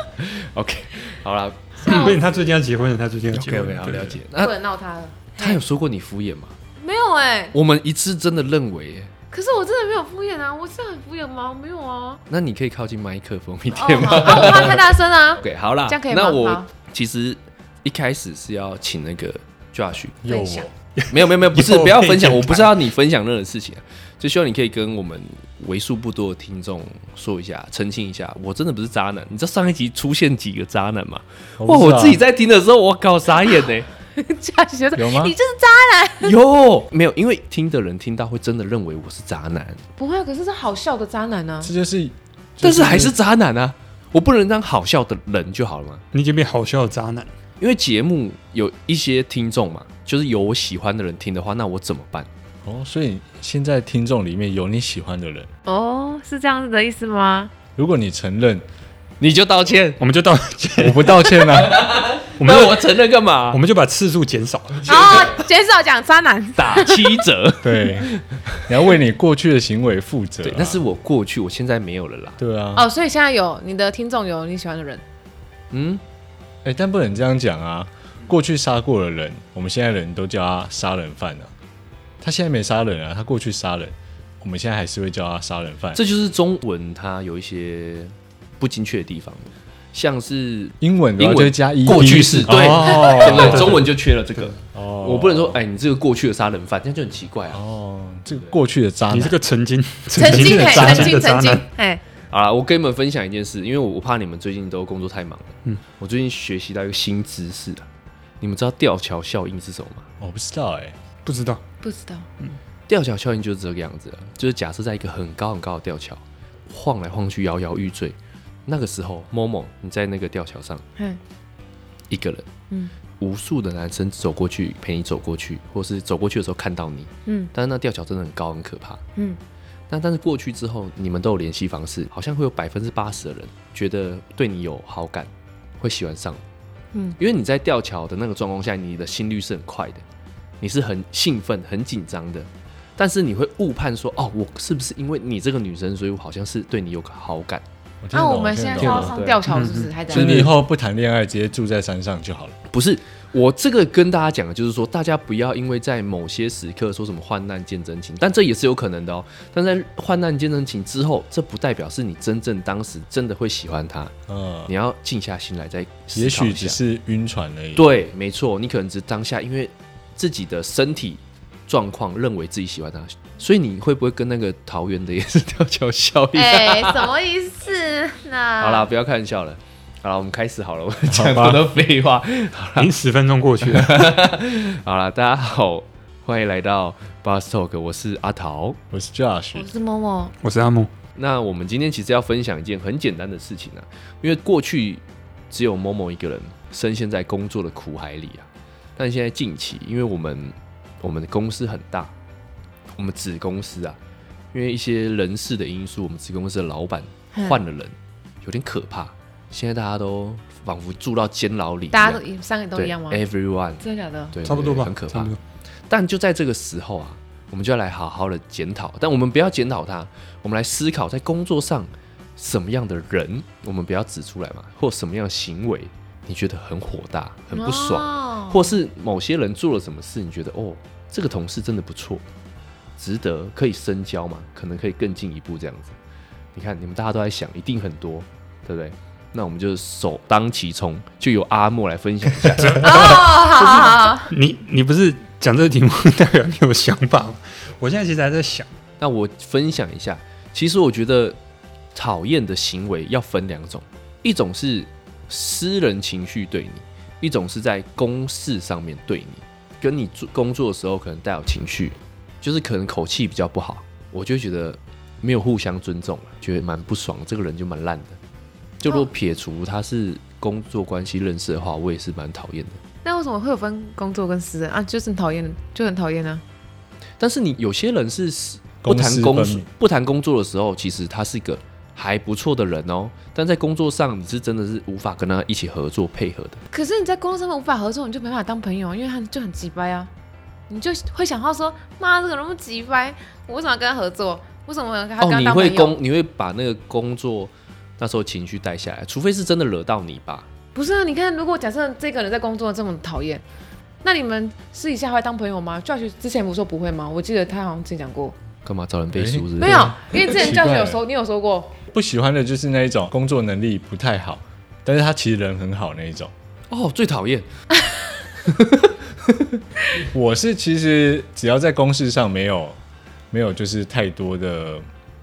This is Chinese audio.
OK，好啦 笑不是死他最近要结婚了，他最近要结，OK 婚 OK，了，好对了。解。不那能闹他了。他有说过你敷衍吗？没有哎、我们一致真的认为耶，可是我真的没有敷衍啊，我是很敷衍吗？没有啊。那你可以靠近麦克风一哦，点吗 好啊，我怕太大声 啊。 ？OK，好啦这样可以，吗那我好其实一开始是要请那个 Josh，有分享 我。没有没有没有，不是又不要被分享，检我不是要你分享任何事情、啊，就希望你可以跟我们为数不多的听众说一下，澄清一下，我真的不是渣男。你知道上一集出现几个渣男吗？我哇，不知道我自己在听的时候，我搞傻眼呢、 嘉许觉得有吗你就是渣，有没有？因为听的人听到会真的认为我是渣男，不会啊，可是是好笑的渣男啊。这就是，但是还是渣男啊！我不能当好笑的人就好了嘛。你已经变好笑的渣男，因为节目有一些听众嘛，就是有我喜欢的人听的话，那我怎么办？哦，所以现在听众里面有你喜欢的人，哦，是这样子的意思吗？如果你承认，你就道歉，我们就到，我不道歉 啊，我们那就我承认干嘛我？们就把次数减少，哦，减少讲渣男。打七折。对，你要为你过去的行为负责啊、对，那是我过去，我现在没有了啦。对啊，哎、哦，所以现在有你的听众有你喜欢的人，嗯，哎但不能这样讲啊，过去杀过的人，我们现在人都叫他杀人犯啊，他现在没杀人啊，他过去杀人，我们现在还是会叫他杀人犯，这就是中文它有一些不精确的地方，像是英文的话英文就会加 e 过去式对对不哦，对？中文就缺了这个。哦 我不能说，哎，你这个过去的杀人犯，这样就很奇怪啊。哦，这个过去的渣你男这，个曾经曾经的嘿，渣曾男经的渣曾经男，哎，好啦，我跟你们分享一件事，因为我我怕你们最近都工作太忙了。嗯，我最近学习到一个新知识啊，你们知道吊桥效应是什么吗？我不知道哎、 不知道，不知道吊桥效应就是这个样子啊，就是假设在一个很高很高的吊桥晃来晃去，摇摇欲坠，那个时候，某某你在那个吊桥上。嘿，一个人，嗯无数的男生走过去陪你走过去，或是走过去的时候看到你，嗯但是那吊桥真的很高很可怕。嗯，那但是过去之后，你们都有联系方式，好像会有百分之八十的人觉得对你有好感，会喜欢上你。嗯，因为你在吊桥的那个状况下，你的心率是很快的，你是很兴奋、很紧张的，但是你会误判说，哦，我是不是因为你这个女生，所以我好像是对你有个好感？我听那得懂啊我们现在听是得懂要上吊桥是不是？还所在以你以后不谈恋爱，直接住在山上就好了。不是，我这个跟大家讲的就是说，大家不要因为在某些时刻说什么患难见真情，但这也是有可能的哦。但在患难见真情之后，这不代表是你真正当时真的会喜欢他，嗯，你要静下心来再思也考一许下。只是晕船而已。，对，没错，你可能只是当下因为自己的身体状况认为自己喜欢他，所以你会不会跟那个桃园的也是吊桥效应？哎，什么意思呢？好啦，，不要开玩笑了。好了，我们开始好了。我好讲吧很多废话，已经十分钟过去了，好了，大家好，欢迎来到 Bus Talk，我是阿桃。我是 Josh，我是默默，我是阿木，那我们今天其实要分享一件很简单的事情啊，因为过去只有某某一个人深陷在工作的苦海里啊，但现在近期，因为我们我们的公司很大，我们子公司啊，因为一些人事的因素，我们子公司的老板嗯换了人，有点可怕。现在大家都仿佛住到监牢里一样，大家都三个都对哎一样吗？ ？Everyone，真的假的？对，差不多吧，很可差怕不。多但就在这个时候啊，我们就要来好好的检讨，但我们不要检讨他，我们来思考在工作上什么样的人，我们不要指出来嘛，或什么样的行为你觉得很火大、很不爽，爽或是某些人做了什么事，你觉得哦，这个同事真的不错，值得可以深交嘛，可能可以更进一步这样子。你看，你们大家都在想，一定很多，对不对？那我们就首当其冲，就由阿莫来分享一下。 哦，好好好，你你不是讲这个题目代表你有想法吗？我现在其实还在想，那我分享一下，其实我觉得讨厌的行为要分两种，一种是私人情绪对你，一种是在公事上面对你，跟你做工作的时候可能带有情绪，就是可能口气比较不好，我就会觉得没有互相尊重了，觉得蛮不爽，这个人就蛮烂的。就如果撇除他是工作关系认识的话，我也是蛮讨厌的。那为什么会有分工作跟私人啊？就是很讨厌，就很讨厌啊。但是你有些人是不谈公工私分作明不谈工作的时候，其实他是一个还不错的人哦，但在工作上你是真的是无法跟他一起合作配合的。可是你在公司上无法合作，你就没办法当朋友啊，因为他就很鸡掰啊，你就会想到说，妈，这个人那么鸡掰，我为什么要跟他合作？为什么要跟他哦，当你朋会友？工你会把那个工作那时候情绪带下来，除非是真的惹到你吧。不是啊，你看，如果假设这个人在工作这么讨厌，那你们私底下会当朋友吗？Josh 之前不是说不会吗？我记得他好像自己讲过，干嘛找人背书？是不是没有，因为之前奇怪 Josh 有说，你有说过，不喜欢的就是那一种工作能力不太好，但是他其实人很好那一种。哦，最讨厌我是其实只要在公事上没有没有就是太多的